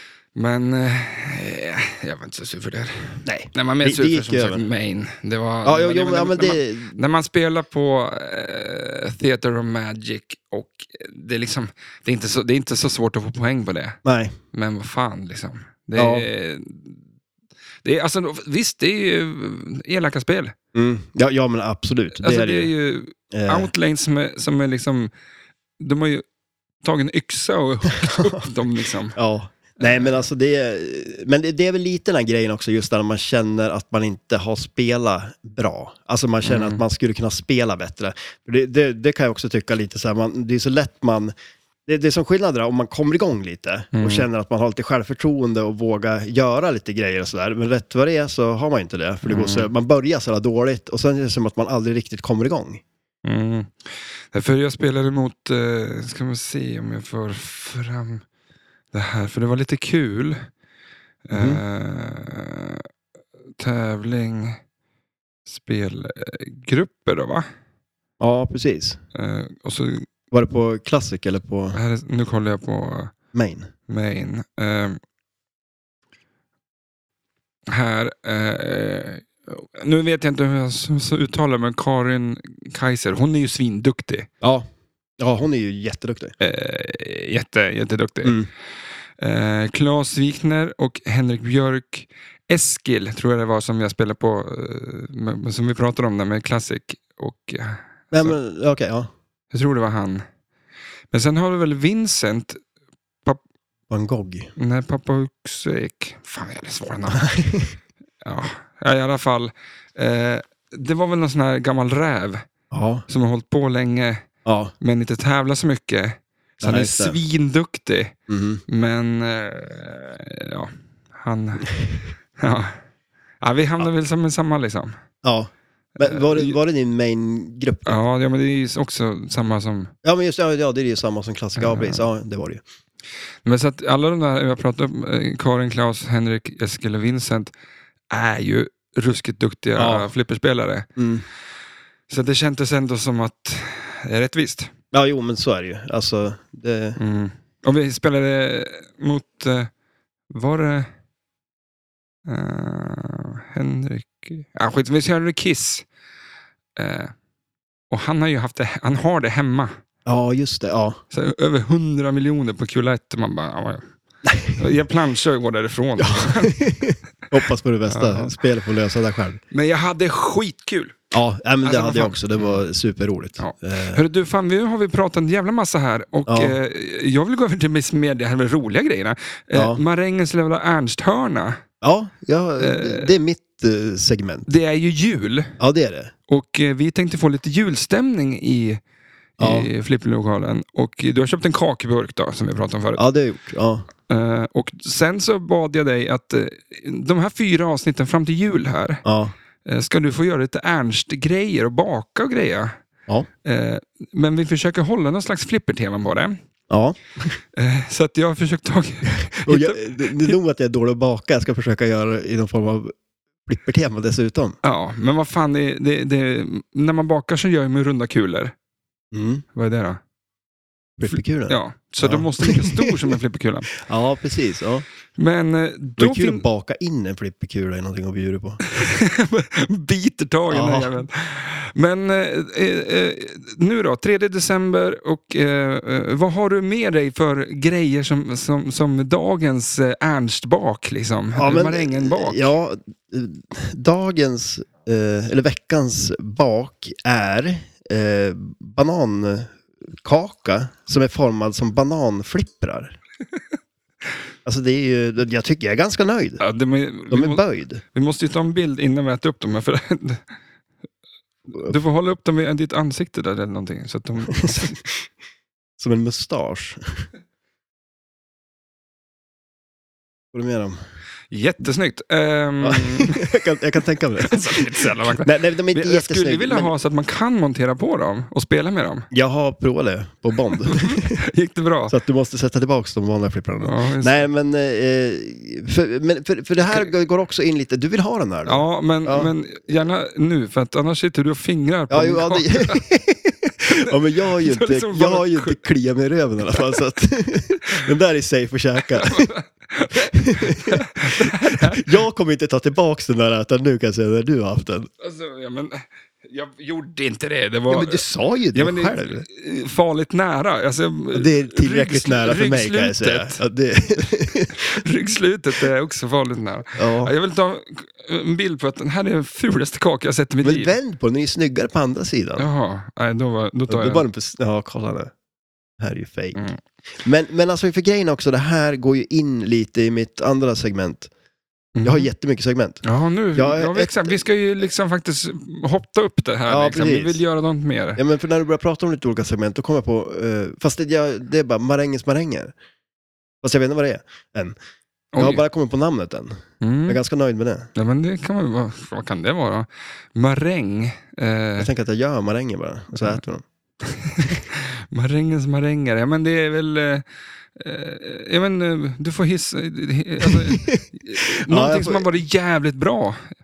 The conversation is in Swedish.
men eh, jag var inte så sur för det. Nej. Nej, man är mer Det- det sur för gick som ju sagt över. main. Det var, Ja, jo, men- jo, men- ja men när man- det... När man spelar på eh, Theater of Magic och det är, liksom, det, är inte så, det är inte så svårt att få poäng på det. Nej. Men vad fan liksom. Det Ja. är, det är, alltså, visst, det är ju elaka spel. Mm. Ja, ja, men absolut. Det Alltså, är det ju. ju Eh, outlanes som är, som är liksom, de har ju tagit en yxa och huggt upp dem liksom. ja. Nej, men alltså det är, men det, det är väl lite den här grejen också, just där man känner att man inte har spelat bra. Alltså man känner Mm. att man skulle kunna spela bättre. För Det, det, det kan jag också tycka lite så här, man, det är så lätt man... Det, det är som skillnad där, om man kommer igång lite Mm. och känner att man har lite självförtroende och vågar göra lite grejer och sådär. Men rätt vad det är så har man ju inte det. För det går så, man börjar så här dåligt och sen är det som att man aldrig riktigt kommer igång. Mm. Därför jag spelade mot, eh, ska man se om jag får fram det här, för det var lite kul. Mhm. Eh, tävling, spelgrupper då va? Ja, precis. Eh, och så, Var det på Classic eller på här, är- nu kollar jag på Main? Main. Ehm, här, eh, nu vet jag inte hur jag så, så uttalar men Karin Kaiser, hon är ju svinduktig. Ja. Ja, hon är ju jätteduktig. Eh, jätte, jätteduktig. Mm. Eh, Claes Wikner och Henrik Björk. Eskil tror jag det var som jag spelade på, eh, med- som vi pratade om där med Classic. Och, eh, Nej, Så- men okej, ja. jag tror det var han. Men sen har vi väl Vincent, Van Gogh. nej pappa Uxvik. Fan jag är svåra namn. Ja, ja, i alla fall. Eh, det var väl någon sån här gammal räv ja. som har hållit på länge Ja. men inte tävlar så mycket. Så Ja, han är just det. svinduktig, Mhm. men eh, ja, han... ja. Ja, vi hamnar väl som samma liksom. Ja. Men var det, var det din main-grupp? Ja. Ja, det- men det är ju också samma som... men just ja, ja, det är ju samma som Classic. Ja, precis. Ja, det var det ju. Men så att alla de där jag pratade om, eh, Karin, Klaus, Henrik, Eskil och Vincent, är ju ruskigt duktiga Ja. flipperspelare. Mm. Så det kändes ändå som att det är rättvist. Ja, jo, men så är det ju. Alltså, det... Mm. Och vi spelade mot, eh, var det eh, Henrik? Ah, skit, vi spelade Kiss. Eh, och han har ju haft det, han har det hemma. Ja, just det. Ja. Så över 100 miljoner på kula 1. Man bara, ja, ja. jag planschar och går därifrån. Hoppas på det bästa. Ja. Spelet får lösa det själv. Men jag hade skitkul. Ja, nej, men det Alltså, vad hade jag fan. också. Det var superroligt. Ja. Eh, Hörru du, fan, nu har vi pratat en jävla massa här och Ja. eh, jag vill gå över till miss- med de här roliga grejerna. Eh, Ja. Marängens lilla Ernst-hörna, ja, ja Eh. det, det är mitt eh, segment. det är ju jul. Ja, det är det. Och eh, vi tänkte få lite julstämning i, Ja. i flipplokalen. Och eh, du har köpt en kakburk då, som vi pratade om förut. Ja, det har jag gjort. Ja. Eh, och sen så bad jag dig att eh, de här fyra avsnitten fram till jul här, Ja. eh, ska du få göra lite Ernst-grejer och baka och grejer. Ja. Eh, men vi försöker hålla någon slags flippertema på det. ja. Eh, så att jag har försökt ta... Och jag, det, det är nog att jag är dålig att baka. Jag ska försöka göra det i någon form av flippertema dessutom. Ja, men vad fan, det, det, det, när man bakar så gör man ju runda kulor. Mm. Vad är det då? Flipperkulan. Ja. Ja, så då Ja. måste den vara stor som en flipperkula. ja, precis. Ja. Men eh, Det var då kul fin- att baka in en flipperkula i någonting att bjuda på. biter tag i den här Ja. jäveln. Men eh, eh, eh, nu då, 3 december och eh, eh, vad har du med dig för grejer som, som, som dagens eh, Ernstbak liksom? Ja, men- Marängenbak? Ja, eh, dagens, eh, eller veckans bak är eh, banankaka som är formad som bananflipprar. alltså det är ju, jag tycker jag är ganska nöjd. Ja, de är, De vi, är må, böjd. vi måste ju ta en bild innan vi äter upp dem. här, För du får hålla upp dem vid ditt ansikte där eller någonting. Så att de, Som en mustasch. Vad du med om? jättesnyggt! Ehm, Mm. jag, kan, jag kan tänka mig det. alltså, det är inte så jävla vackert. Nej, nej, de är inte jag skulle jättesnygga. vilja men ha så att man kan montera på dem och spela med dem. Jag har provat det på Bond. Gick det bra? så att du måste sätta tillbaka de vanliga flipprarna. Ja, just- Nej, men, eh, för, men för, för det här går också in lite, du vill ha den där? Då? Ja, men, Ja. men gärna nu, för att annars sitter du och fingrar på Ja, en jo, ja, karl. det, ja, men jag har ju Det var inte, liksom bara jag har ju inte kliat mig i röven i alla fall, så att den där är safe att käka. jag kommer inte ta tillbaka den där ätaren nu kan jag säga, när du har haft den. Alltså, ja, men, jag gjorde inte det. Det var Ja, men du sa ju det ja, men det själv. är farligt nära. Alltså, Det är tillräckligt ryggsl- nära för mig kan jag säga. ryggslutet- Ja, det, Ryggslutet är också farligt nära. Ja, ja. Jag vill ta en bild på att den här är den fulaste kaka jag sett i mitt Men liv. vänd på den, den är ju snyggare på andra sidan. Jaha, nej, då, var, då tar Ja, jag det den. var den precis- ja, kolla nu. Det här är ju fake. Mm. Men, men alltså för grejen också, det här går ju in lite i mitt andra segment. Jag har Mhm. jättemycket segment. Ja, nu, Jag ja, är vi, ett- exakt, vi ska ju liksom faktiskt hoppa upp det här. Ja, liksom. Vi precis. vill göra något mer. Ja, men för när du börjar prata om lite olika segment, då kommer jag på, eh, fast det, jag, det är bara marängens maränger. Fast jag vet inte vad det är än. Jag har Oj. bara kommit på namnet än. Jag är Mm. ganska nöjd med det. Ja, men det kan man, vad, vad kan det vara? Maräng. Eh, Jag tänker att jag gör maränger bara, och så Mm. äter vi dem. marängens maränger. Ja, men det är väl... Eh, eh, ja, men, eh, du får hissa... Alltså, någonting jag får- som har varit jävligt bra.